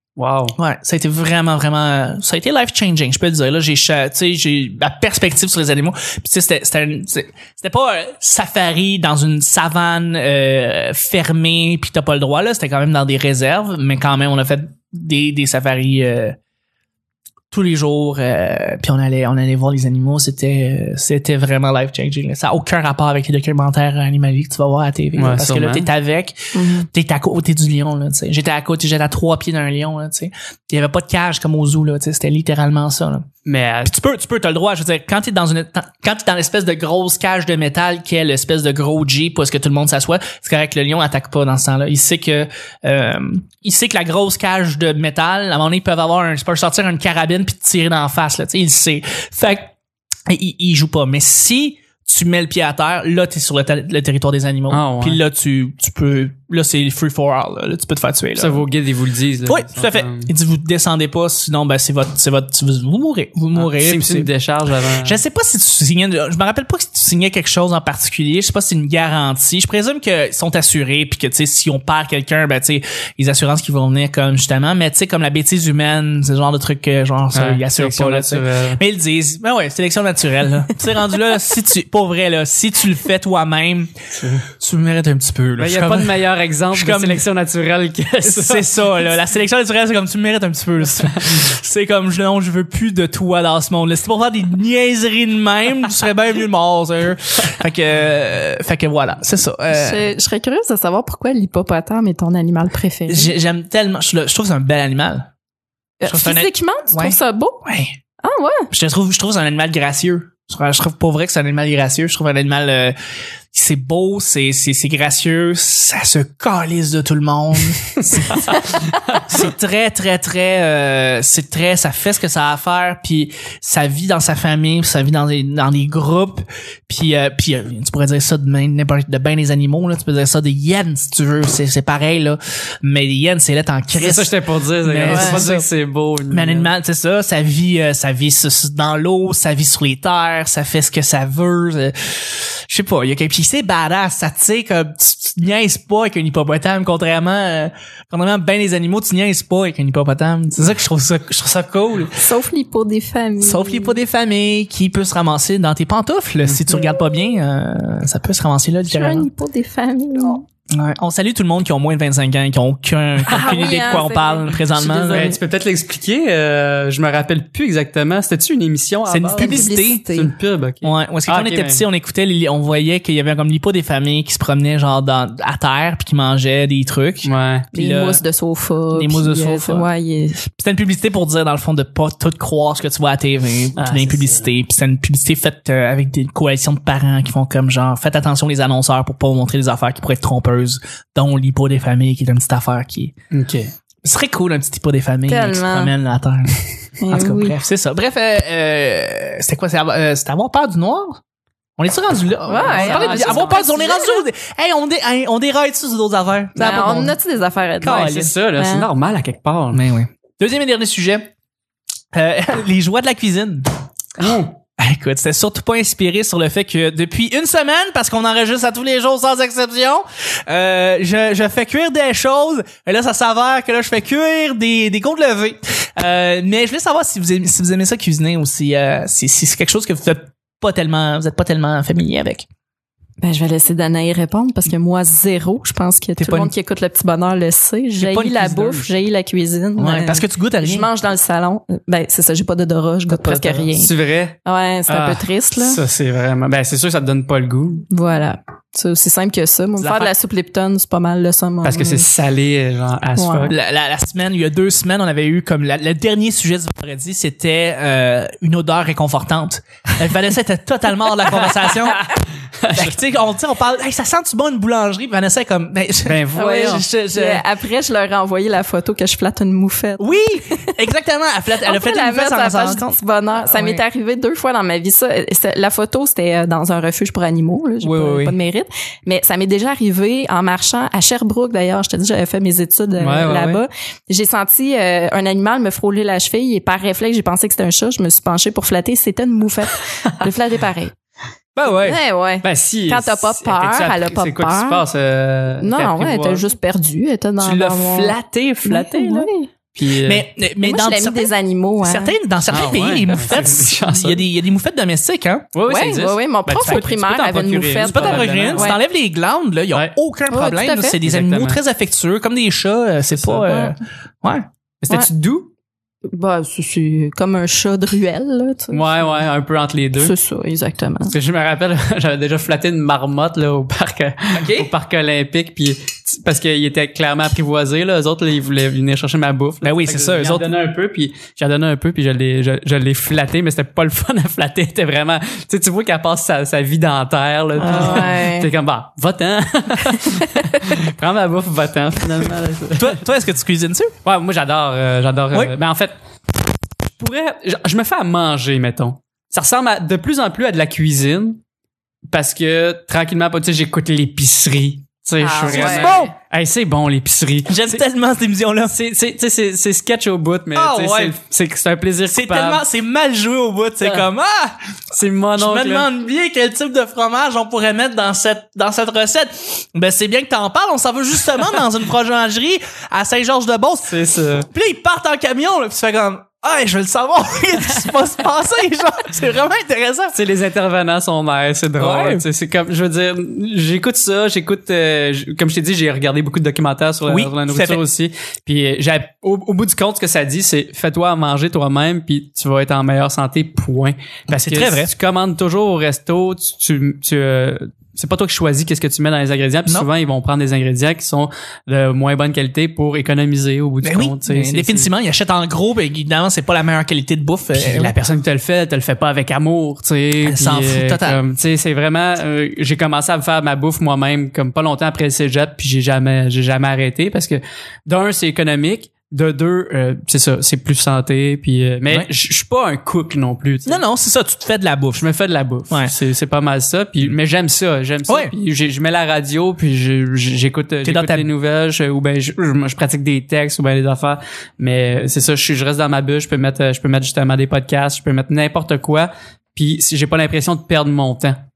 Wow. Ouais, ça a été vraiment, vraiment, euh, ça a été life changing. Je peux le dire là, j'ai, cha- tu sais, j'ai la perspective sur les animaux. Puis tu sais, c'était, c'était, une- c'est- c'était pas un safari dans une savane euh, fermée, puis t'as pas le droit là. C'était quand même dans des réserves, mais quand même, on a fait des des safaris euh, tous les jours. euh, puis on allait, on allait voir les animaux. C'était, euh, c'était vraiment life changing. là. Ça a aucun rapport avec les documentaires animaliers que tu vas voir à la TV. là, Ouais, parce que là, sûrement. t'es avec, Mhm. t'es à côté du lion là tu sais j'étais à côté j'étais à trois pieds d'un lion là tu sais il y avait pas de cage comme au zoo là tu sais c'était littéralement ça là. Mais euh, Puis tu peux tu peux t'as le droit je veux dire quand t'es dans une quand t'es dans l'espèce de grosse cage de métal qui est l'espèce de gros jeep où est-ce que tout le monde s'assoit c'est correct le lion attaque pas dans ce temps-là il sait que euh, il sait que la grosse cage de métal à un moment donné ils peuvent avoir un ils peuvent sortir une carabine puis te tirer dans la face là tu sais il le sait fait que, il, il joue pas mais si tu mets le pied à terre, là, t'es sur le, ter- le territoire des animaux. Ah ouais. Puis là, tu, tu peux, là, c'est free for all, là. Là, tu peux te faire tuer, là. Ça, vos guides, ils vous le disent. là. Ah. oui, tout à fait. Il dit, vous descendez pas, sinon, ben, c'est votre, c'est votre, vous, vous mourrez, vous mourrez. Ah, C'est Puis c'est- une décharge avant. je sais pas si tu signais, je me rappelle pas si tu signais quelque chose en particulier. Je sais pas si c'est une garantie. Je présume qu'ils sont assurés puis que, tu sais, si on perd quelqu'un, ben, tu sais, les assurances qui vont venir comme, justement, mais tu sais, comme la bêtise humaine, c'est le genre de truc que, genre, ça, Ouais, ils assurent sélection pas, là, tu sais. naturelle. Mais ils le disent, ben ouais, sélection naturelle, là. tu sais, rendu là, si tu, pour vrai, là, si tu le fais toi-même, tu le mérites un petit peu, Ben, là. Il Je n'y suis a pas comme- de meilleur exemple je suis de comme- sélection naturelle que ça. c'est ça, là. La sélection naturelle, c'est comme tu le mérites un petit peu. là. C'est comme, je- non, je veux plus de toi dans ce monde. là. Si c'est pour faire des niaiseries de même, tu serais bien mieux mort, sérieux. Fait que, euh, fait que voilà, c'est ça. Euh, Je, je serais curieuse de savoir pourquoi l'hippopotame est ton animal préféré. j'ai- j'aime tellement, je, le- je trouve que c'est un bel animal. Euh, je trouve que c'est un- Physiquement, tu Ouais. trouves ça beau? Ouais. Ah ouais? Je te trouve, je trouve que c'est un animal gracieux. Je trouve- Je trouve pas vrai que c'est un animal gracieux. Je trouve un animal, euh, c'est beau, c'est, c'est, c'est gracieux, ça se calisse de tout le monde. c'est c'est très, très, très, euh, c'est très, ça fait ce que ça a à faire, puis ça vit dans sa famille, puis ça vit dans des, dans des groupes, puis, euh, puis euh, tu pourrais dire ça de bien, n'importe- de bien des animaux, là. Tu peux dire ça des hyènes, si tu veux, c'est, c'est pareil, là. Mais les hyènes, c'est là, en C'est crise. ça que j'étais pour dire. Mais C'est ouais. pas dire que c'est beau. une Mais un minute. animal, c'est ça, ça vit, euh, ça vit s- s- dans l'eau, ça vit sur les terres, ça fait ce que ça veut. euh, je sais pas, il y a quelque puis c'est badass, ça tu sais comme tu, tu niaises pas avec un hippopotame, contrairement, euh, contrairement à bien des animaux, tu niaises pas avec un hippopotame. C'est ça que je trouve ça, je trouve ça cool. Sauf l'hippo des familles. Sauf qu'il n'y a pas des familles qui peut se ramasser dans tes pantoufles. Si Mm-hmm. tu regardes pas bien, euh, ça peut se ramasser là, Je suis un littéralement. hippo des familles. Ouais. On salue tout le monde qui ont moins de 25 ans, qui ont aucun, aucune oui, idée de hein, quoi on c'est- parle présentement. Je suis désolée. Ouais. Ben, tu peux peut-être l'expliquer. euh, je me rappelle plus exactement. C'était-tu une émission à C'est une base? publicité. C'est une pub, ok. Ouais, parce que Ah, quand ok, on était ben. petit, on écoutait, les- on voyait qu'il y avait comme l'hippo des familles qui se promenaient genre dans, à terre puis qui mangeaient des trucs. Ouais. Puis Des là, mousses de sofa. des puis, mousses de euh, sofa. ouais, il est- C'était une publicité pour dire dans le fond de pas tout croire ce que tu vois à la TV. Ah, C'était c'est une publicité, puis c'était une publicité faite euh, avec des coalitions de parents qui font comme genre faites attention les annonceurs pour pas vous montrer des affaires qui pourraient être trompeuses, dont l'hippo des familles qui est une petite affaire qui Ok. ce serait cool un petit hippo des familles là, qui se Tellement. promène à terre. En tout Eh cas, oui. bref, c'est ça. Bref, euh, euh, c'était quoi? C'est avoir- euh, c'était avoir peur du noir? On est-tu rendu là? Ouais, ah, on parlait on de- est- avoir peur du on est on est rendu au- Hey, on, dé, hey, on déraille dessus sur d'autres affaires. Ça a Ben, pas de bon on sens. a-tu des affaires à dire? Calais. Ouais, c'est ça, là. C'est Ben. normal à quelque part. Mais oui. Deuxième et dernier sujet. Euh, les joies de la cuisine. Oh! Oh! Ah, Écoute, c'était surtout pas inspiré sur le fait que depuis une semaine, parce qu'on enregistre à tous les jours sans exception, euh, je, je fais cuire des choses. Et là, ça s'avère que là, je fais cuire des, des côtes levées. Euh, mais je voulais savoir si vous aimez, si vous aimez ça cuisiner ou si, euh, si, si c'est quelque chose que vous faites pas tellement, vous êtes pas tellement familier avec. Ben, je vais laisser Danaï répondre parce que moi, zéro, je pense que tout pas le une- monde qui écoute le petit bonheur le sait. J'ai pas une la cuisineuse. bouffe, j'ai la cuisine. Euh, parce que tu goûtes à rien. je mange dans le salon. Ben, c'est ça, j'ai pas d'odorat, je goûte pas presque d'odorat. rien. C'est vrai. Ouais, c'est Ah, un peu triste, là. Ça, c'est vraiment. Ben, c'est sûr que ça te donne pas le goût. Voilà. C'est aussi simple que ça. Moi, me Des faire de la affaires- soupe Lipton, c'est pas mal, le ça, moi. Parce que c'est salé, genre, as Ouais. fuck. La, la- la semaine, il y a deux semaines, on avait eu comme la- le dernier sujet du vendredi, c'était euh, une odeur réconfortante. Euh, Vanessa était totalement hors de la conversation. Fait que, tu sais, on, tu sais, on parle, hey, ça sent-tu bon une boulangerie? Puis Vanessa est comme, ben, je- Ben, Ah ouais, je- je- Puis, je- euh, Après, je leur ai envoyé la photo que je flatte une moufette. oui, exactement. Elle, flatte- elle a On peut fait la une fête mettre à la sans s'en page rendre du compte. petit bonheur. Ça Ouais. m'est arrivé deux fois dans ma vie. Ça, c'est- la photo, c'était euh, dans un refuge pour animaux. Là. J'ai Oui, pas, oui, oui. pas de mérite. Mais ça m'est déjà arrivé en marchant à Sherbrooke, d'ailleurs. Je te dis, j'avais fait mes études euh, Ouais, ouais, là-bas. J'ai senti euh, un animal me frôler la cheville et par réflexe, j'ai pensé que c'était un chat. Je me suis penchée pour flatter. C'était une moufette. Je le flattais pareil. Ben, ouais. Ouais, ouais. Ben, si. Quand t'as pas si- peur, t'es-tu appris- elle a pas C'est quoi qui peur. se passe? euh, t'as non, appris ouais, elle voir. était juste perdue. Elle était dans Tu l'as dans mon- flatté, flatté, là. Oui. Puis. euh, Mais, mais, mais Moi, dans je l'ai mis certains, des animaux. hein. certaines- dans certains Ah, pays, ouais. les moufettes, C'est chanceux. il y, a des- il y a des moufettes domestiques, hein? Ouais, ouais, ça Ouais, existe. ouais, ouais, mon Ben, prof tu peux- au tu peux t'en primaire avait une procurer moufette. C'est pas ta Probablement. procuréine. Si Ouais. t'enlèves les glandes, là, il y a Ouais. aucun tout à problème. fait. là. c'est des Exactement. animaux très affectueux, comme des chats. euh, C'est C'est pas... ça. euh, ouais. Mais C'était-tu doux? Bah, c'est- c'est comme un chat de ruelle, là, tu sais. Ouais, ouais, un peu entre les deux. C'est ça, exactement. Parce que je me rappelle, j'avais déjà flatté une marmotte là, au parc euh, Eh? au parc olympique puis tu- parce qu'ils étaient clairement apprivoisés là, eux autres là, ils voulaient venir chercher ma bouffe. Là, Ben oui, Fait c'est que ça, eux j'en autres- donnais un peu puis j'en donnais un peu puis je l'ai je, je l'ai flatté mais c'était pas le fun à flatter, c'était vraiment tu sais tu vois qu'elle passe sa, sa vie dans la terre là. Ah puis- ouais. T'es comme bah, va-t'en. Prends ma bouffe, va-t'en finalement. là, ça. Toi, toi est-ce que tu cuisines-tu? Ouais, moi j'adore, euh, j'adore. euh, Oui. ben, en fait, je pourrais, je, je me fais à manger, mettons. Ça ressemble à- de plus en plus à de la cuisine, parce que tranquillement, pas, tu sais, j'écoute l'épicerie. Tu sais, Ah, je suis ouais. vraiment- Bon! Hey, c'est bon l'épicerie. J'aime C'est- tellement cette émission-là. C'est c'est- tu sais, c'est- c'est sketch au bout, mais Ah, tu sais, ouais. c'est c'est- c'est un plaisir C'est coupable. tellement, c'est mal joué au bout. C'est Ah. comme, ah! C'est mon Je me oncle. là. demande bien quel type de fromage on pourrait mettre dans cette, dans cette recette. Ben, c'est bien que t'en parles. On s'en va justement dans une fromagerie à Saint-Georges-de-Beauce. C'est ça. Puis là, ils partent en camion, là, pis tu fais comme, ah, je veux le savoir. Qu'est-ce qui va se passer, genre? C'est vraiment intéressant. Tu sais, les intervenants sont nice, c'est drôle. Ouais. Tu sais, C'est comme, je veux dire, j'écoute ça, j'écoute, euh, j- comme je t'ai dit, j'ai regardé beaucoup de documentaires sur, la- Oui, sur la tout à nourriture fait. aussi. Puis euh, j'ai- au, au bout du compte, ce que ça dit, c'est fais-toi à manger toi-même, puis tu vas être en meilleure santé. Point. Parce Ben, c'est que très si vrai. tu commandes toujours au resto, tu, tu, tu, euh, c'est pas toi qui choisis qu'est-ce que tu mets dans les ingrédients. Puis Non. souvent, ils vont prendre des ingrédients qui sont de moins bonne qualité pour économiser au bout du Ben oui, compte. tu sais. ben, C'est- définitivement, ils achètent en gros, ben, évidemment, c'est pas la meilleure qualité de bouffe. Puis euh, la personne qui te le fait, elle te le fait pas avec amour, tu sais. Elle Puis, euh, s'en fout total. comme, tu sais, c'est vraiment. euh, j'ai commencé à me faire ma bouffe moi-même, comme pas longtemps après le cégep, puis j'ai jamais, j'ai jamais arrêté parce que d'un, c'est économique. De deux, euh, c'est ça, c'est plus santé. Puis, euh, mais Ouais. je je suis pas un cook non plus. tu sais. Non, non, c'est ça, tu te fais de la bouffe. Je me fais de la bouffe. Ouais. Mm. C'est, c'est pas mal ça. Puis, mais j'aime ça, j'aime ça. Ouais. Puis j'ai- je mets la radio, puis je- je- j'écoute, euh, dans j'écoute ta- les nouvelles, je- ou ben je, je- moi, je pratique des textes, ou ben des affaires. Mais euh, c'est ça, je, suis- je reste dans ma bulle. Je peux mettre, euh, je peux mettre justement des podcasts, je peux mettre n'importe quoi. Puis si j'ai pas l'impression de perdre mon temps.